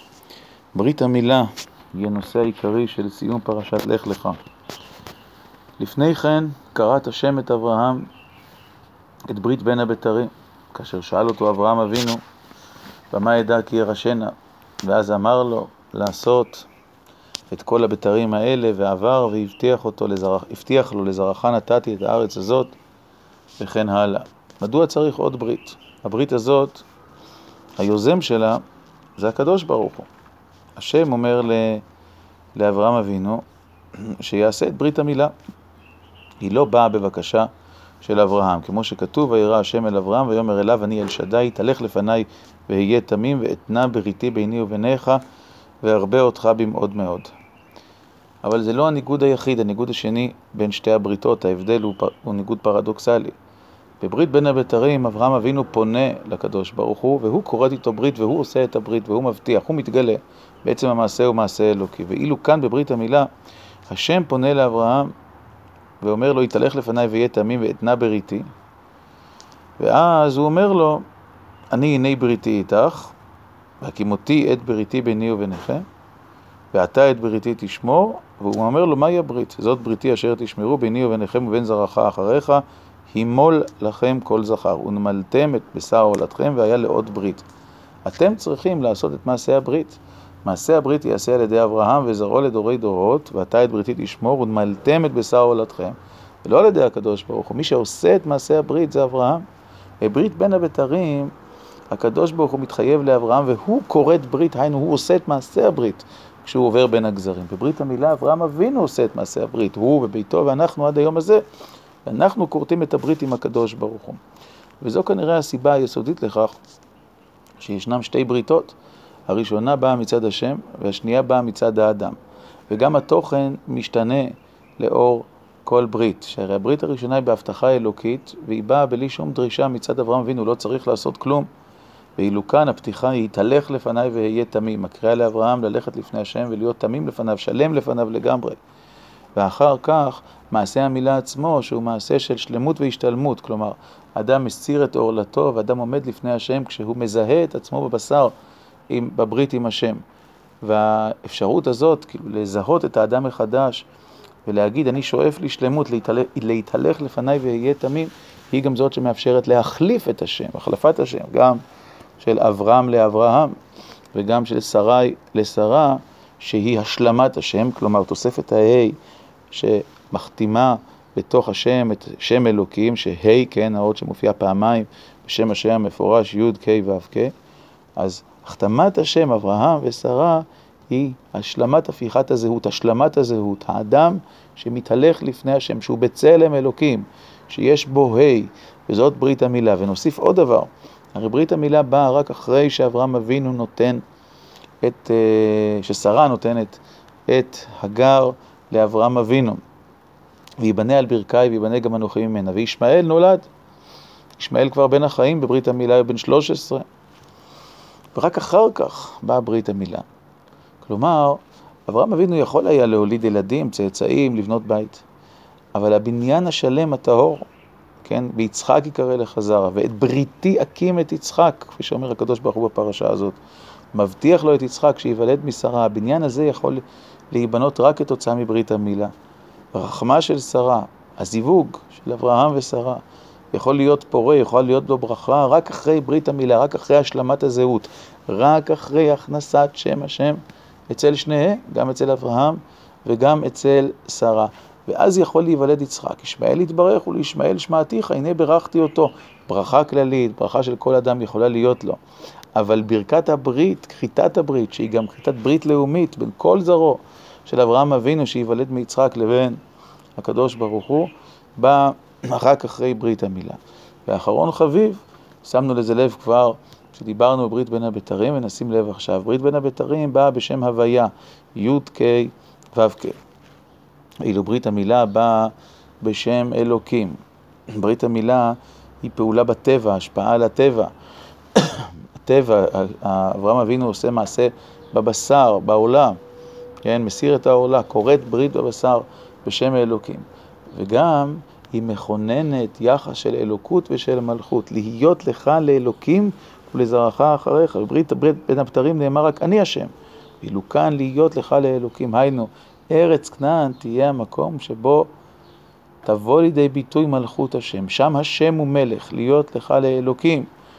ברית המילה היא הנושא העיקרי של סיום פרשת לך לך. לפני כן קראת השם את אברהם, את ברית בין הבתרים, כאשר שאל אותו אברהם אבינו, במה ידע כי ירשנה? ואז אמר לו לעשות את כל הבתרים האלה, ועבר והבטיח לזרח, לו לזרעך נתתי את הארץ הזאת, וכן הלאה. מדוע צריך עוד ברית? הברית הזאת היוזם שלה זה הקדוש ברוך הוא. השם אומר לאברהם אבינו שיעשה את ברית המילה. היא לא באה בבקשה של אברהם, כמו שכתוב, וירא השם אל אברהם ויאמר אליו אני אל שדי, תלך לפניי ואהיה תמים ואתנה בריתי ביני וביניך וארבה אותך במאוד מאוד. אבל זה לא הניגוד היחיד, הניגוד השני בין שתי הבריתות, ההבדל הוא, הוא ניגוד פרדוקסלי. בברית בין הבתרים אברהם אבינו פונה לקדוש ברוך הוא, והוא כורת איתו ברית, והוא עושה את הברית, והוא מבטיח, הוא מתגלה. בעצם המעשה הוא מעשה אלוקי. ואילו כאן בברית המילה, השם פונה לאברהם ואומר לו, יתהלך לפניי ויהיה תמים ואתנה בריתי. ואז הוא אומר לו, אני הנה בריתי איתך, והקימותי את בריתי ביני וביניכם, ואתה את בריתי תשמור, והוא אומר לו, מהי הברית? זאת בריתי אשר תשמרו ביני וביניכם ובין זרעך אחריך, הימול לכם כל זכר, ונמלתם את בשר עולתכם, והיה לעוד ברית. אתם צריכים לעשות את מעשה הברית. מעשה הברית ייעשה על ידי אברהם וזרעו לדורי דורות, ואתה את בריתי תשמור, ונמלתם את בשר עולתכם. ולא על ידי הקדוש ברוך הוא. מי שעושה את מעשה הברית זה אברהם. בברית בין הבתרים, הקדוש ברוך הוא מתחייב לאברהם, והוא כורת ברית, היינו, הוא עושה את מעשה הברית כשהוא עובר בין הגזרים. בברית המילה אברהם אבינו עושה את מעשה הברית, הוא וביתו ואנחנו עד היום הזה אנחנו כורתים את הברית עם הקדוש ברוך הוא. וזו כנראה הסיבה היסודית לכך שישנם שתי בריתות. הראשונה באה מצד השם והשנייה באה מצד האדם. וגם התוכן משתנה לאור כל ברית. שהרי הברית הראשונה היא בהבטחה אלוקית והיא באה בלי שום דרישה מצד אברהם אבינו, לא צריך לעשות כלום. ואילו כאן הפתיחה היא, תלך לפניי ואהיה תמים. הקריאה לאברהם ללכת לפני השם ולהיות תמים לפניו, שלם לפניו לגמרי. ואחר כך מעשה המילה עצמו, שהוא מעשה של שלמות והשתלמות, כלומר, אדם מסיר את עורלתו ואדם עומד לפני השם כשהוא מזהה את עצמו בבשר עם, בברית עם השם. והאפשרות הזאת, כאילו לזהות את האדם מחדש ולהגיד, אני שואף לשלמות, להתהלך, להתהלך לפניי ואהיה תמים, היא גם זאת שמאפשרת להחליף את השם, החלפת השם, גם של אברהם לאברהם וגם של שרי לשרה, שהיא השלמת השם, כלומר תוספת הה' שמחתימה בתוך השם את שם אלוקים, שה' כן, האות שמופיעה פעמיים בשם השם המפורש י' ק' ו' ק', אז החתמת השם אברהם ושרה היא השלמת הפיכת הזהות, השלמת הזהות, האדם שמתהלך לפני השם, שהוא בצלם אלוקים, שיש בו ה', וזאת ברית המילה. ונוסיף עוד דבר, הרי ברית המילה באה רק אחרי שאברהם אבינו נותן את, אה, ששרה נותנת את הגר לאברהם אבינו, ויבנה על ברכי ויבנה גם אנוכי ממנה. וישמעאל נולד, ישמעאל כבר בן החיים בברית המילה הוא בן 13, ורק אחר כך באה ברית המילה. כלומר, אברהם אבינו יכול היה להוליד ילדים, צאצאים, לבנות בית, אבל הבניין השלם הטהור, כן, ויצחק יקרא לך זרע, ואת בריתי אקים את יצחק, כפי שאומר הקדוש ברוך הוא בפרשה הזאת, מבטיח לו את יצחק שייוולד משרה, הבניין הזה יכול להיבנות רק כתוצאה מברית המילה. רחמה של שרה, הזיווג של אברהם ושרה, יכול להיות פורה, יכול להיות לו ברכה רק אחרי ברית המילה, רק אחרי השלמת הזהות, רק אחרי הכנסת שם השם אצל שניהם, גם אצל אברהם וגם אצל שרה. ואז יכול להיוולד יצחק. ישמעאל יתברך ולישמעאל שמעתיך, הנה ברכתי אותו. ברכה כללית, ברכה של כל אדם יכולה להיות לו. אבל ברכת הברית, כחיתת הברית, שהיא גם כחיתת ברית לאומית בין כל זרעו של אברהם אבינו שייוולד מיצחק לבין הקדוש ברוך הוא, בא רק אחרי ברית המילה. ואחרון חביב, שמנו לזה לב כבר כשדיברנו בברית בין הבתרים, ונשים לב עכשיו. ברית בין הבתרים באה בשם הוויה, י' כ' ו' כ'. ואילו ברית המילה באה בשם אלוקים. ברית המילה היא פעולה בטבע, השפעה על הטבע. הטבע, אברהם אבינו עושה מעשה בבשר, בעולם, כן, מסיר את העולה, כורת ברית בבשר בשם האלוקים. וגם היא מכוננת יחס של אלוקות ושל מלכות, להיות לך לאלוקים ולזרעך אחריך. בברית בין הבתרים נאמר רק אני השם, ואילו כאן להיות לך לאלוקים. היינו, ארץ כנען תהיה המקום שבו תבוא לידי ביטוי מלכות השם. שם השם הוא מלך, להיות לך לאלוקים